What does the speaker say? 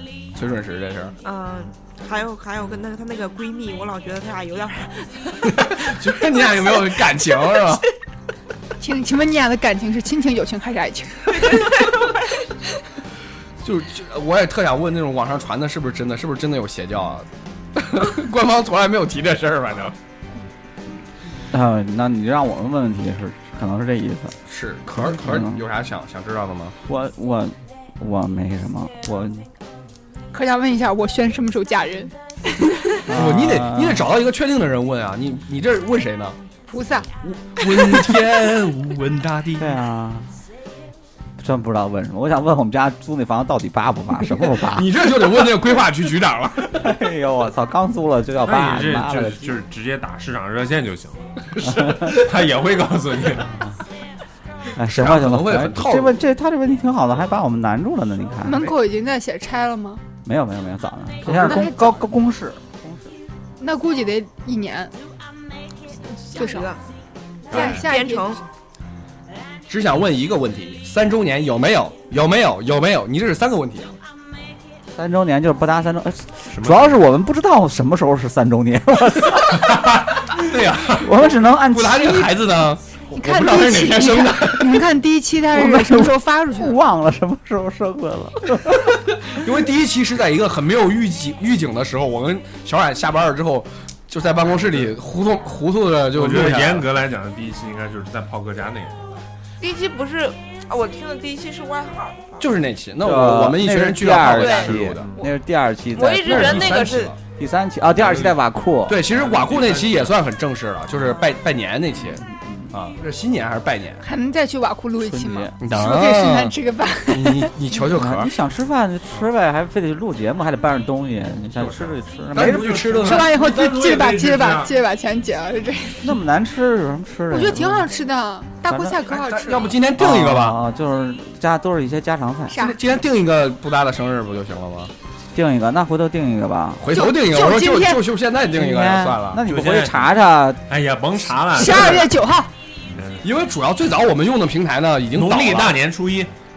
崔顺实这事儿， 嗯，还有还有跟那个她那个闺蜜，我老觉得她俩有点儿就是你俩有没有感情是吧？请请问你俩的感情是亲情、友情还是爱情？就是就呃我也特想问那种网上传的是不是真的，是不是真的有邪教啊？ 官方从来没有提这事儿，反正啊，那你让我们问问题是可能是这意思。是。可是可是有啥想想知道的吗？我我我没什么，我可想问一下，我轩什么时候嫁人？不，你得啊你得找到一个确定的人问啊！你你这问谁呢？菩萨， 问天无问大地？对啊，真不知道问什么。我想问我们家租那房子到底扒不扒，什么时候扒 你这就得问那个规划局局长 了，哎呦我操，刚租了就要那扒，你这妈就了是就是直接打市场热线就行了，他也会告诉你。哎，行吧是啊可行吧能会很，套路这问这他这问题挺好的，还把我们难住了呢。你看，门口已经在写拆了吗？没有没有没有，早呢，这下是公高高公示，那估计得一年，最少。下编下一啊编批程， 只想问一个问题：三周年有没有？有没有？有没有？你这是三个问题啊！三周年就是不搭三周，哎什么主要是我们不知道什么时候是三周年，对呀、我们只能 按不达这个孩子呢，我你不看知第道他一是哪期，天生你的。看你们看第一期他我是们什么时候发出去的？忘了什么时候生的了。因为第一期是在一个很没有预警预警的时候，我跟小冉下班了之后，就在办公室里糊涂糊涂的就我觉录得下来严了。格来讲，第一期应该就是在炮哥家那个。第一期不是啊我听的第一期是外号，就是那期，那呃我我们一群人聚到那泡泡是第家二吃期录的。，那是第二期在，我一直觉得那个第三期是了第三期啊，第二期在瓦库，对，其实瓦库那期也算很正式了，就是拜拜年那期啊，这是新年还是拜年？还能再去瓦库录一期吗？春你是不是可以顺便吃个饭？你你你求求啊壳你，想吃饭就吃呗，还非得录节目，还得搬着东西，你想吃就吃，单没独去吃顿吃饭。完以后记单独也记着把可以记着这把样记着把钱结了，是这样。那么难吃有什么吃的呀？我觉得挺好吃的，大锅菜可好咱吃了。要不今天定嗯一个吧？啊，就是家都是一些家常菜，今啥天？今天定一个布达的生日不就行了吗？定一个，那回头定一个吧。回头定一个，就我说今就天就就现在定一个就算了，那你不回去查查？哎呀，甭查了，十二月九号，因为主要最早我们用的平台呢已经农倒历大了，年初一，